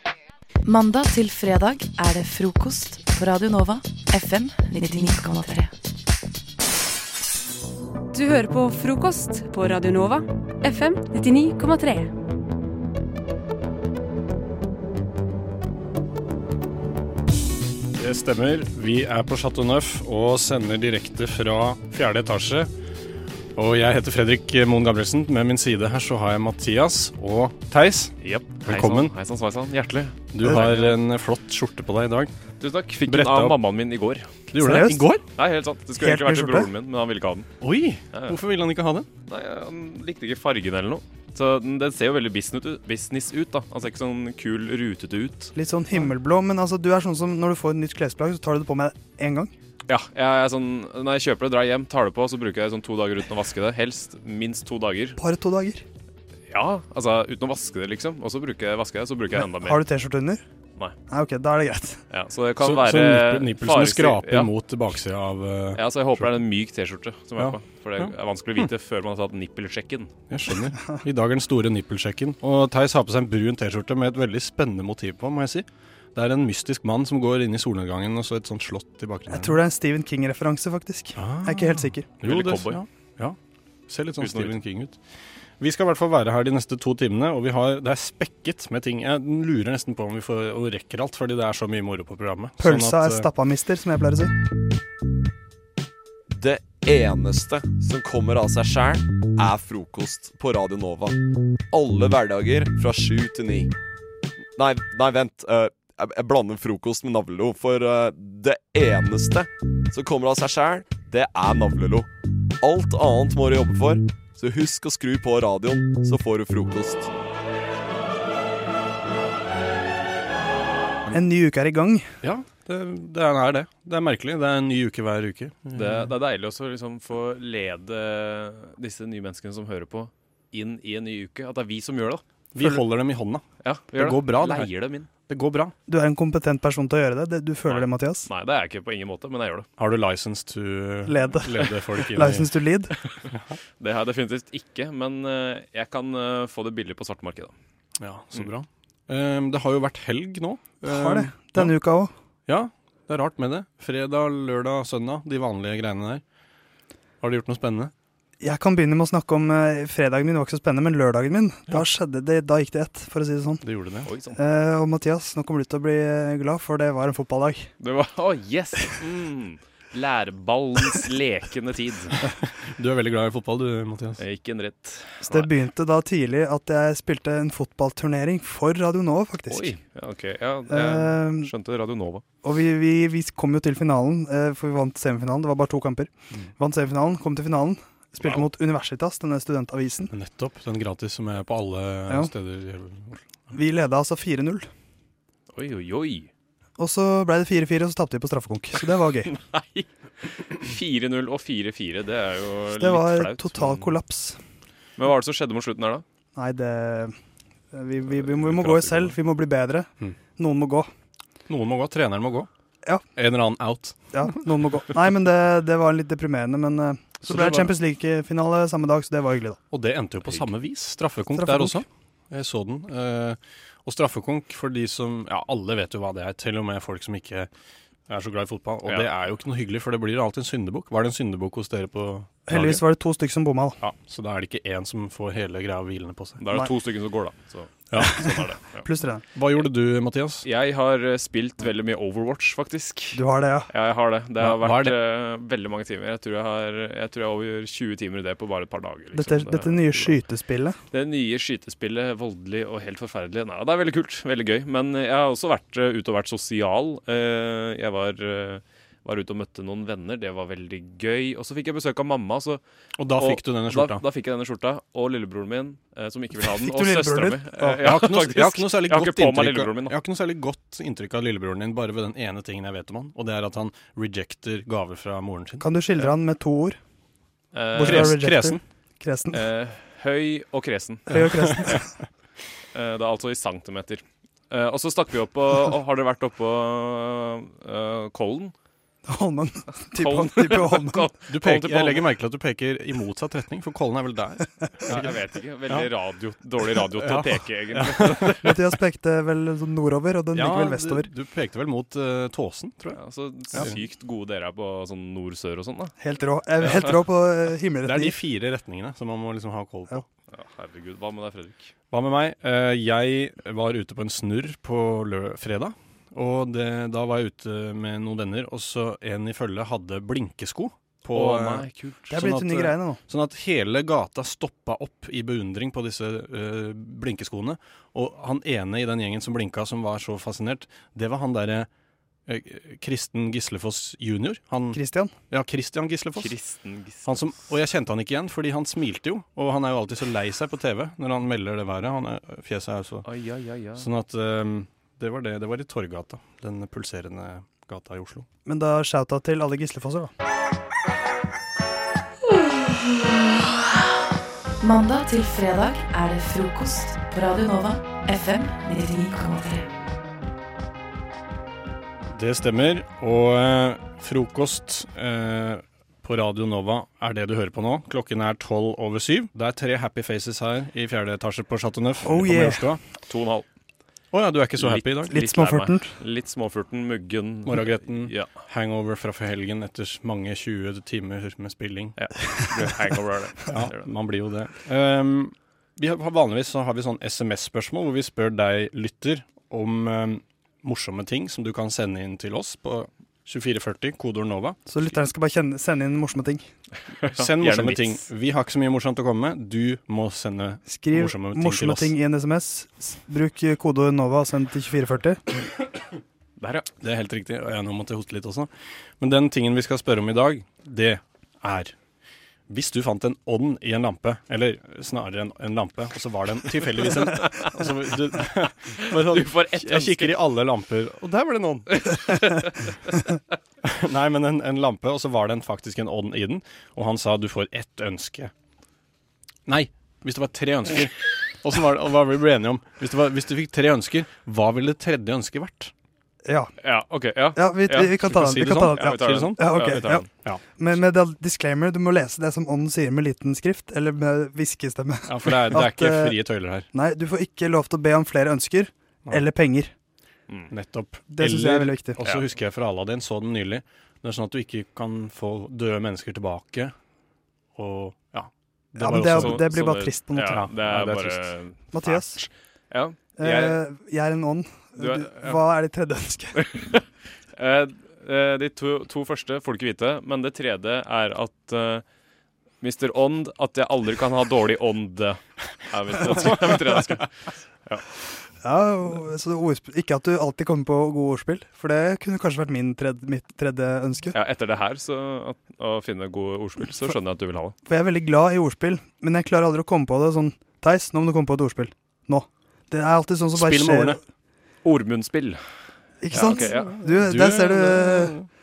Mandag til fredag er det frokost på Radio Nova, FM 99,3. Du hører på frokost på Radio Nova, FM 99,3. Det stemmer. Vi er på Chateau Neuf og sender direkte fra fjerde etasje. Og jeg heter Fredrik Moen Gabrielsen. Med min side her så har jeg Mathias og Theis. Yep. Velkommen. Hei sann, sveisann. Hjertelig. Du har en flott skjorte på deg i dag. Tusen takk. Fikk Brett den av opp. mammaen min i går. Du gjorde det i Seriøst? går? Nei, helt sant. Det skulle Helt egentlig vært til ny skjorte? broren min, men han ville ikke ha den. Oi! ja. Hvorfor ville han ikke ha den? Nei, Han likte ikke fargen eller noe. Så den, den ser jo veldig business ut, business ut da. Han ser ikke sånn kul, rutete ut. Litt sånn himmelblå, men altså, du er sånn som når du får et nytt klesplagg, så tar du det på med en gang. Ja, jeg er sånn Når jeg kjøper det, drar jeg hjem, tar det på, så bruker jeg sånn to dager uten å vaske det. Helst minst to dager. Bare to dager. Ja, altså uten å vaske det, liksom. Og så bruker jeg vaske det, så bruker jeg enda mer. Har du T-skjorte under? Nei. Nei, ok, da er det greit. Ja, så det kan så, være så nippel, nippelsene faresikt- skraper ja. mot baksida av eh, Ja, så jeg håper det er en myk T-skjorte som Ja. er på. For det er vanskelig å vite før man har tatt nippelsjekken. Jeg skjønner. I dag er den store nippelsjekken. Og Theis har på seg en brun T-skjorte med et veldig spennende motiv på, må jeg si. Det er en mystisk mann som går inn i solnedgangen og så et sånt slott i bakgrunnen. Ah. Jeg tror det er en Stephen King-referanse, faktisk. Jeg er ikke helt sikker. Jo, Veldig det cowboy. ja. ja. Ser litt sånn Uten å Stephen King ut. Vi skal i hvert fall være her de neste to timene, og vi har, det er spekket med ting. Jeg lurer nesten på om vi får, og rekker alt, fordi det er så mye moro på programmet. Sånn Pølsa at, er eh, stappamister, som jeg pleier å si. Det eneste som kommer av seg sjæl, er frokost på Radio Nova. Alle hverdager fra sju til ni. Nei, nei vent. eh, jeg, jeg blander frokost med navlelo, for eh, det eneste som kommer av seg sjæl, det er navlelo. Alt annet må du jobbe for, så husk å skru på radioen, så får du frokost. En ny uke er i gang. Ja, det, det er det. Det er merkelig. Det er en ny uke hver uke. Det, det er deilig også å liksom få lede disse nye menneskene som hører på, inn i en ny uke. At det er vi som gjør det. Vi holder dem i hånda. da. Ja, vi gjør Det går bra, det her. Leier dem inn. Det går bra. Du er en kompetent person til å gjøre det. det du føler Nei. det, Mathias. Nei, det er jeg ikke på ingen måte, men jeg gjør det. Har du license to Lede. lede folk inn i License to lead. Det har jeg definitivt ikke, men eh, jeg kan eh, få det billig på svartmarkedet. Ja, så bra. Um, det har jo vært helg nå. Har det. Um, Denne uka òg. Ja, det er rart med det. Fredag, lørdag, søndag. De vanlige greiene der. Har du gjort noe spennende? Jeg kan begynne med å snakke om eh, fredagen min var ikke så spennende, men lørdagen min. Da, skjedde det, da gikk det ett, for å si det sånn. Det gjorde det. Oi sann. Eh, og Mathias, nå kommer du til å bli eh, glad, for det var en fotballdag. Det var Å, yes! Mm. Lærballens lekende tid. Du er veldig glad i fotball du, Mathias. Ikke en dritt. Så det begynte da tidlig at jeg spilte en fotballturnering for Radio Nova, faktisk. Oi. Ja, OK. Ja, jeg Eh, skjønte Radio Nova. og vi, vi, vi kom jo til finalen, eh, for vi vant semifinalen. Det var bare to kamper. Vant semifinalen, kom til finalen. Spilte mot Universitas, denne studentavisen. Nettopp. Den gratis som er på alle Ja. steder i Oslo. Vi leda altså 4-0. Oi, oi, oi. Og så ble det 4-4, og så tapte vi på straffekonk. Så det var gøy. Nei! 4-0 og 4-4, det er jo Så litt det var flaut. Mm. total men- kollaps. Men hva var det som skjedde mot slutten her, da? Nei, det Vi, vi, vi, må, Vi vi må prater gå ikke om selv. det. Vi må bli bedre. Mm. Noen må gå. Noen må gå. Treneren må gå. Ja. En eller annen out. Ja, noen må gå. Nei, men det, det var litt deprimerende. Men eh, Så så det ble det var- Champions League-finale samme dag, så det var hyggelig, da. Og det endte jo på samme vis. Straffekonk, Straffekonk. der også. Jeg så den. Eh, og straffekonk for de som Ja, alle vet jo hva det er. Til og med folk som ikke er så glad i fotball. Og Ja. det er jo ikke noe hyggelig, for det blir alltid en syndebukk. Var det en syndebukk hos dere på Heldigvis var det to stykker som bomma, da. Ja, så da er det ikke én som får hele greia hvilende på seg. Da er Nei. det to stykker som går, da. Så. Ja. Sånn er det. Ja. Pluss treneren. Hva gjorde du, Mathias? Jeg har eh, spilt veldig mye Overwatch, faktisk. Du har det, ja. Ja, jeg har det. Det har Hva- hva er vært eh, veldig mange timer. Jeg tror jeg har jeg tror jeg har over 20 timer i det på bare et par dager. liksom. Dette, Det- dette nye skytespillet. Det nye skytespillet, voldelig og helt forferdelig. Nei, det er veldig kult. Veldig gøy. Men jeg har også vært eh, ute og vært sosial. Eh, Jeg var, eh, var ute og møtte noen venner. Det var veldig gøy. Og så fikk jeg besøk av mamma. så Og da Og fikk du denne skjorta. Da, da fikk jeg denne skjorta, og lillebroren min, eh, som ikke ville ha den, Fikk og du søstera lillebroren mi. din? Eh, Jeg har, ikke noe, jeg, har ikke noe særlig Jeg har godt ikke på inntrykk meg av, lillebroren min. jeg Da. har ikke noe særlig godt inntrykk av lillebroren din, bare ved den ene tingen jeg vet om han, og det er at han rejecter gaver fra moren sin. Kan du skildre han med to ord? Eh, Bortsett Kres, fra rejecter. kresen. Kresen. eh, høy og kresen. Høy og kresen. Eh, det er altså i centimeter. Eh, og så stakk vi opp på og Har dere vært oppe på eh, Kollen? Holmen. Holmen. Tipper tipper Holmen. Du peker, Holmen. jeg legger merke til at du peker i motsatt retning, for Kollen er vel der? Ja, jeg vet ikke. Veldig radio, dårlig radio til Ja. å peke, egentlig. Mathias pekte vel sånn nordover, og den Ja, gikk vel vestover. Du, du pekte vel mot eh, Tåsen, tror jeg. Ja, så Altså, sykt gode dere er på sånn nord-sør og sånn, da. Helt rå. Eh, Helt rå på eh, Det er de himmelretning. fire retningene som man må liksom ha koll på. Ja. Ja, herregud. Hva med deg, Fredrik? Hva med meg? Eh, jeg var ute på en snurr på lø fredag. Og det, da var jeg ute med noen venner, og så en i følge hadde blinkesko. På, eh, Å nei, kult. Det er blitt sånn at, en ny eh, greie nå. Sånn at hele gata stoppa opp i beundring på disse eh, blinkeskoene. Og han ene i den gjengen som blinka, som var så fascinert, det var han derre eh, Kristen Gislefoss jr. Han, Christian. ja, Christian Gislefoss. Kristen Gisle. Han som, og jeg kjente han ikke igjen, fordi han smilte jo. Og han er jo alltid så lei seg på TV når han melder det været. Han er, fjeset er jo så Ai, ai, ai, ai. Sånn at eh, det var det. Det var i Torggata. Den pulserende gata i Oslo. Men da shouta til alle gislefosser, da. Mandag til fredag er det frokost på Radio Nova FM 99,3. Det stemmer. Og eh, frokost eh, på Radio Nova er det du hører på nå. Klokken er tolv over syv. Det er tre happy faces her i fjerde etasje på Chateau Neuf. Oh, yeah. Å To og en halv. ja, du er ikke så happy i dag? Litt lei meg. småfurtent. Litt småfurten, muggen. Morgengretten. Ja. Hangover fra for helgen etter mange 20 timer med spilling. Hangover er det. Ja, Det er det. man blir jo det. Ehm, vi har, vanligvis så har vi sånn SMS-spørsmål hvor vi spør deg, lytter, om ehm, morsomme ting som du kan sende inn til oss på 2440, kodeord NOVA. Så lytteren skal bare kjenne, sende inn morsomme ting. Send gjerne morsomme ting. vits. Vi har ikke så mye morsomt å komme med. Du må sende Skriv Morsomme morsomme ting ting, til oss. i en SMS. S- Bruk eh, kode NOVA og send til 2440. Der, ja. Det er helt riktig. Og jeg nå måtte jeg hoste litt også. Men den tingen vi skal spørre om i dag, det er hvis du fant en ånd i en lampe, eller snarere en, en lampe, og så var det en, tilfeldigvis en altså, du, bare sånn, Du får ett Jeg ønske. kikker i alle lamper, og der var det noen. Nei, men en, en lampe, og så var det en, faktisk en ånd i den, og han sa du får ett ønske. Nei, hvis det var tre ønsker. Og så var det, og hva ble vi enige om? Hvis, det var, hvis du fikk tre ønsker, hva ville det tredje ønsket vært? Ja, Ja, OK. Ja. ja, vi, vi, vi kan ta vi den. si Vi det sånn? Ja, vi kan ta den. Ja. tar Sier det sånn? den. Ja, ok, vi tar ja. den. Ja. Men med det- disclaimer, du må lese det som ånden sier med liten skrift, eller med hviskestemme. Ja, for det er, det er At, ikke eh, frie tøyler her. Nei, du får ikke lov til å be om flere ønsker Nei. eller penger. Nettopp. Det syns jeg er Eller- veldig viktig. Og så husker jeg fra Aladdin, så den nylig. Det er sånn at du ikke kan få døde mennesker tilbake. Og ja. Det Ja, var men jo det, også er- det blir sånne- bare trist på en måte. Ja, det Ja, er det er bare Mathias, Ja. eh, Jeg- jeg er en ånd. Du er- Du- ja. Hva er ditt tredje ønske? Eh, eh, de to, to første får du ikke vite, men det tredje er at eh, Mr. Ånd, at jeg aldri kan ha dårlig ånd. Det Er mitt, det er mitt tredje ønske. Ja, og- så ordspill. Ikke at du alltid kommer på gode ordspill, for det kunne kanskje vært min tredje, mitt tredje ønske. ja, etter det her, så at, å finne gode ordspill, så skjønner jeg at du vil ha det. For jeg er veldig glad i ordspill, men jeg klarer aldri å komme på det sånn Theis, nå må du komme på et ordspill. Nå. Det er alltid sånn som bare Spill med skjer. ordene. Ordmunnspill. Ikke Ja, sant? ok, ja. Du, der ser du